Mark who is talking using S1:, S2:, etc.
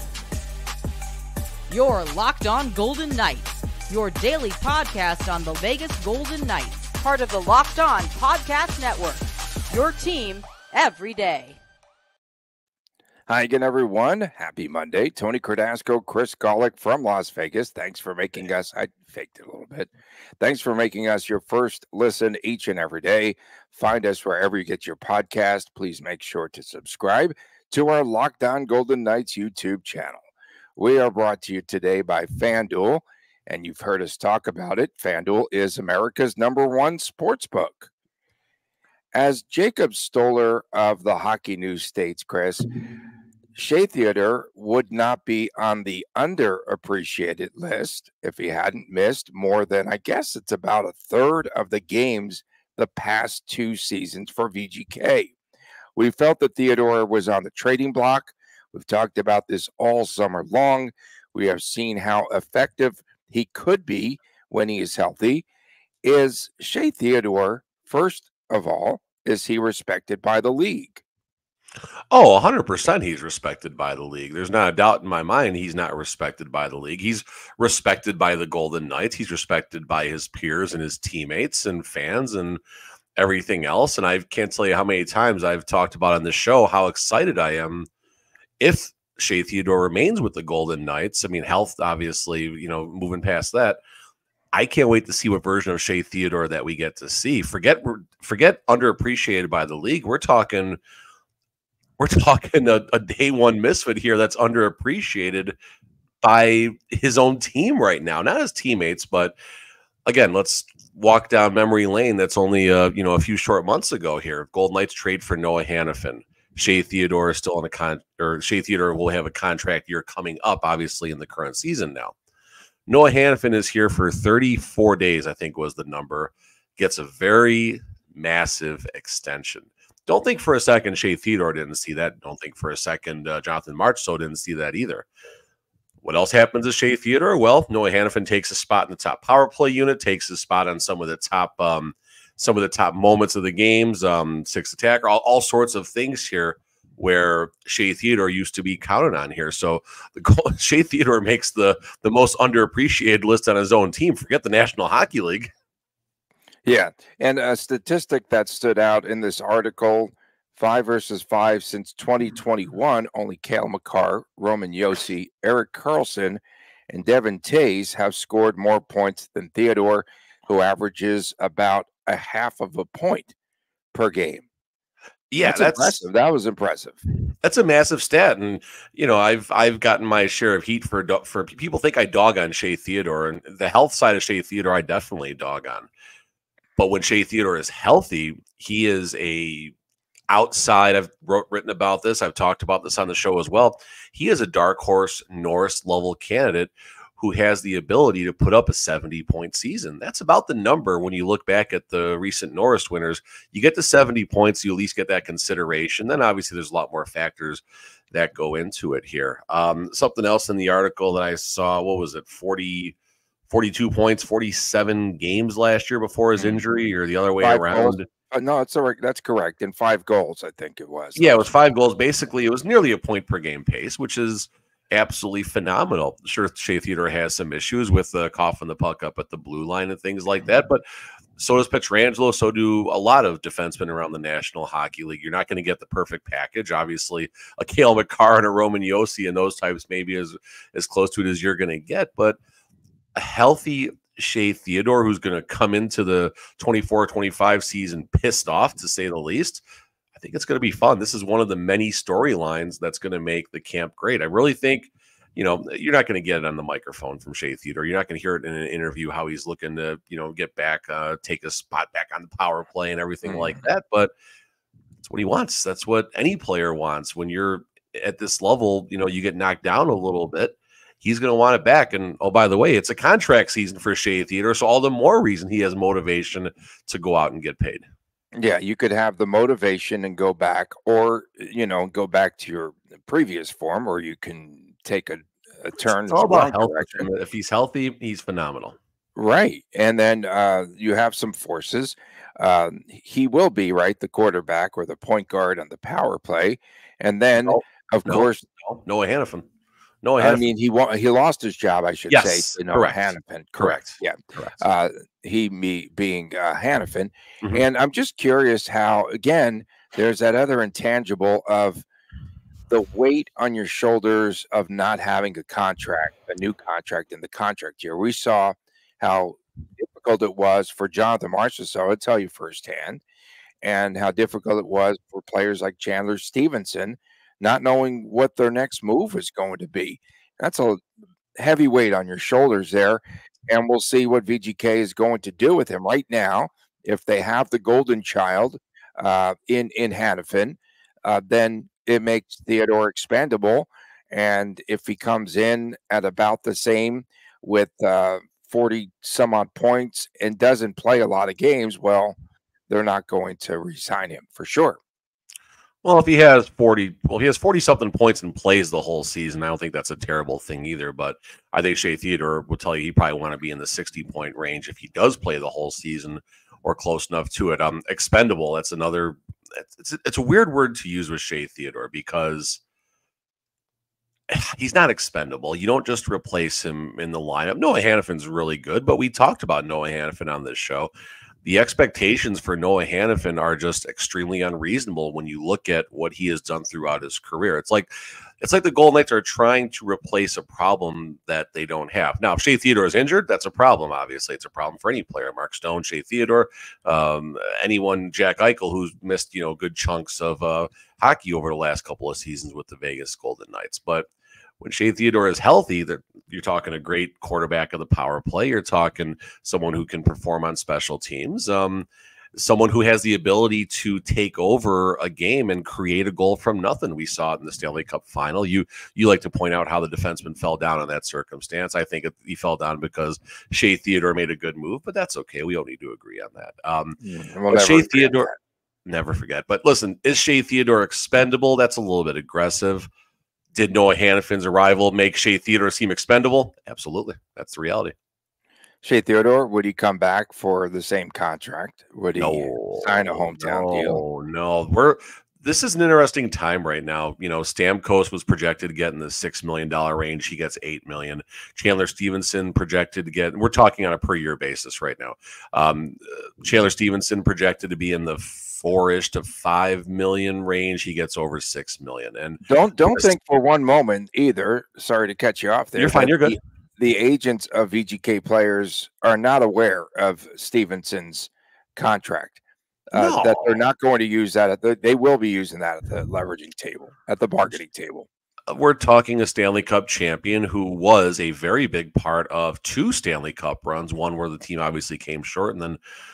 S1: Your Locked On Golden Knights, your daily podcast on the Vegas Golden Knights, part of the Locked On Podcast Network. Your team every day.
S2: Hi again, everyone. Happy Monday. Tony Cardasco, Chris Gawlik from Las Vegas. Thanks for making us, I faked it a little bit. Thanks for making us your first listen each and every day. Find us wherever you get your podcast. Please make sure to subscribe to our Locked On Golden Knights YouTube channel. We are brought to you today by FanDuel, and you've heard us talk about it. FanDuel is America's number one sports book. As Jacob Stoller of the Hockey News states, Chris, Shea Theodore would not be on the underappreciated list if he hadn't missed more than, I guess it's about a third of the games the past two seasons for VGK. We felt that Theodore was on the trading block. We've talked about this all summer long. We have seen how effective he could be when he is healthy. Is Shea Theodore, first of all, is he respected by the league?
S3: Oh, 100% he's respected by the league. There's not a doubt in my mind he's not respected by the league. He's respected by the Golden Knights. He's respected by his peers and his teammates and fans and everything else. And I can't tell you how many times I've talked about on the show how excited I am if Shea Theodore remains with the Golden Knights. I mean, health, obviously, you know, moving past that. I can't wait to see what version of Shea Theodore that we get to see. Forget forget underappreciated by the league. We're talking we're talking a, a day one misfit here that's underappreciated by his own team right now, not his teammates, but again, let's walk down memory lane. That's only uh, you know a few short months ago here. Golden Knights trade for Noah Hanifin. Shea Theodore is still on a con, or Shea Theodore will have a contract year coming up, obviously in the current season now. Noah Hanifin is here for 34 days, I think was the number. Gets a very massive extension. Don't think for a second Shea Theodore didn't see that. Don't think for a second uh, Jonathan Marchessault didn't see that either. What else happens to Shea Theodore? Well, Noah Hanifin takes a spot in the top power play unit, takes a spot on some of the top um, some of the top moments of the games, um, six attacker, all, all sorts of things here where Shea Theodore used to be counted on here. So the goal, Shea Theodore makes the the most underappreciated list on his own team. Forget the National Hockey League.
S2: Yeah. And a statistic that stood out in this article five versus five since 2021, only Cale Makar, Roman Josi, Erik Karlsson, and Devon Toews have scored more points than Theodore, who averages about a half of a point per game.
S3: Yeah,
S2: that's, that's impressive. That was impressive.
S3: That's a massive stat, and you know, I've I've gotten my share of heat for for people think I dog on Shea Theodore, and the health side of Shea Theodore, I definitely dog on. But when Shea Theodore is healthy, he is a outside. I've wrote, written about this. I've talked about this on the show as well. He is a dark horse Norris level candidate who has the ability to put up a 70 point season. That's about the number when you look back at the recent Norris winners. You get to 70 points, you at least get that consideration. Then obviously there's a lot more factors that go into it here. Um, something else in the article that I saw, what was it, 40 42 points, 47 games last year before his mm-hmm. injury, or the other way five around.
S2: Uh, no, it's all right. That's correct. And five goals, I think it was.
S3: Yeah, it was five goals. Basically, it was nearly a point per game pace, which is absolutely phenomenal. Sure, Shea Theodore has some issues with uh, coughing the puck up at the blue line and things like that, but so does Pietrangelo. So do a lot of defensemen around the National Hockey League. You're not going to get the perfect package. Obviously, a Cale Makar and a Roman Josi and those types maybe as as close to it as you're going to get, but – a healthy Shea Theodore who's going to come into the 24 25 season pissed off, to say the least. I think it's going to be fun. This is one of the many storylines that's going to make the camp great. I really think, you know, you're not going to get it on the microphone from Shea Theodore. You're not going to hear it in an interview how he's looking to, you know, get back, uh, take a spot back on the power play and everything mm. like that. But that's what he wants. That's what any player wants. When you're at this level, you know, you get knocked down a little bit he's going to want it back. And oh, by the way, it's a contract season for Shea Theodore, so all the more reason he has motivation to go out and get paid.
S2: Yeah, you could have the motivation and go back, or you know, go back to your previous form, or you can take a, a turn.
S3: It's all about health. If he's healthy, he's phenomenal.
S2: Right. And then uh, you have some forces. Uh, he will be, right, the quarterback or the point guard on the power play. And then, no, of no, course,
S3: no, Noah Hanifin. Noah
S2: Hanifin. I mean, he wa- he lost his job, I should
S3: yes,
S2: say, to Noah correct. Hanifin. Correct. correct. Yeah. Correct. Uh, he me being uh, Hanifin. Mm-hmm. And I'm just curious how, again, there's that other intangible of the weight on your shoulders of not having a contract, a new contract in the contract year. We saw how difficult it was for Jonathan Marchessault, I'll tell you firsthand, and how difficult it was for players like Chandler Stephenson, not knowing what their next move is going to be. That's a heavy weight on your shoulders there. And we'll see what VGK is going to do with him right now. If they have the golden child uh, in in Hanifin, uh, then it makes Theodore expandable. And if he comes in at about the same with uh, 40 some odd points and doesn't play a lot of games, well, they're not going to resign him for sure.
S3: Well, if he has 40, well, he has 40 something points and plays the whole season, I don't think that's a terrible thing either. But I think Shea Theodore will tell you he probably want to be in the 60 point range if he does play the whole season or close enough to it. Um, expendable, that's another, it's, it's a weird word to use with Shea Theodore because he's not expendable. You don't just replace him in the lineup. Noah Hanifin's really good, but we talked about Noah Hanifin on this show. The expectations for Noah Hanifin are just extremely unreasonable when you look at what he has done throughout his career. It's like it's like the Golden Knights are trying to replace a problem that they don't have. Now, if Shea Theodore is injured, that's a problem. Obviously, it's a problem for any player. Mark Stone, Shea Theodore, um, anyone, Jack Eichel, who's missed you know good chunks of uh, hockey over the last couple of seasons with the Vegas Golden Knights. But when Shea Theodore is healthy, that you're talking a great quarterback of the power play. You're talking someone who can perform on special teams. Um, someone who has the ability to take over a game and create a goal from nothing. We saw it in the Stanley Cup final. You you like to point out how the defenseman fell down in that circumstance. I think he fell down because Shea Theodore made a good move, but that's okay. We don't need to agree on that. Um, we'll Shea Theodore, that. never forget. But listen, is Shea Theodore expendable? That's a little bit aggressive. Did Noah Hanifin's arrival make Shea Theodore seem expendable? Absolutely. That's the reality.
S2: Shea Theodore, would he come back for the same contract? Would he no, sign a hometown
S3: no,
S2: deal?
S3: No, we're this is an interesting time right now. You know, Stamkos was projected to get in the six million dollar range. He gets eight million. Chandler Stephenson projected to get. We're talking on a per year basis right now. Um, Chandler Stephenson projected to be in the four-ish to five million range. He gets over six million. And
S2: don't don't think for one moment either. Sorry to cut you off there.
S3: You're fine. You're good.
S2: The, the agents of VGK players are not aware of Stephenson's contract. Uh, no. That they're not going to use that. At the, they will be using that at the leveraging table, at the bargaining table
S3: uh, we're talking a Stanley Cup champion who was a very big part of two Stanley Cup runs, one where the team obviously came short, and then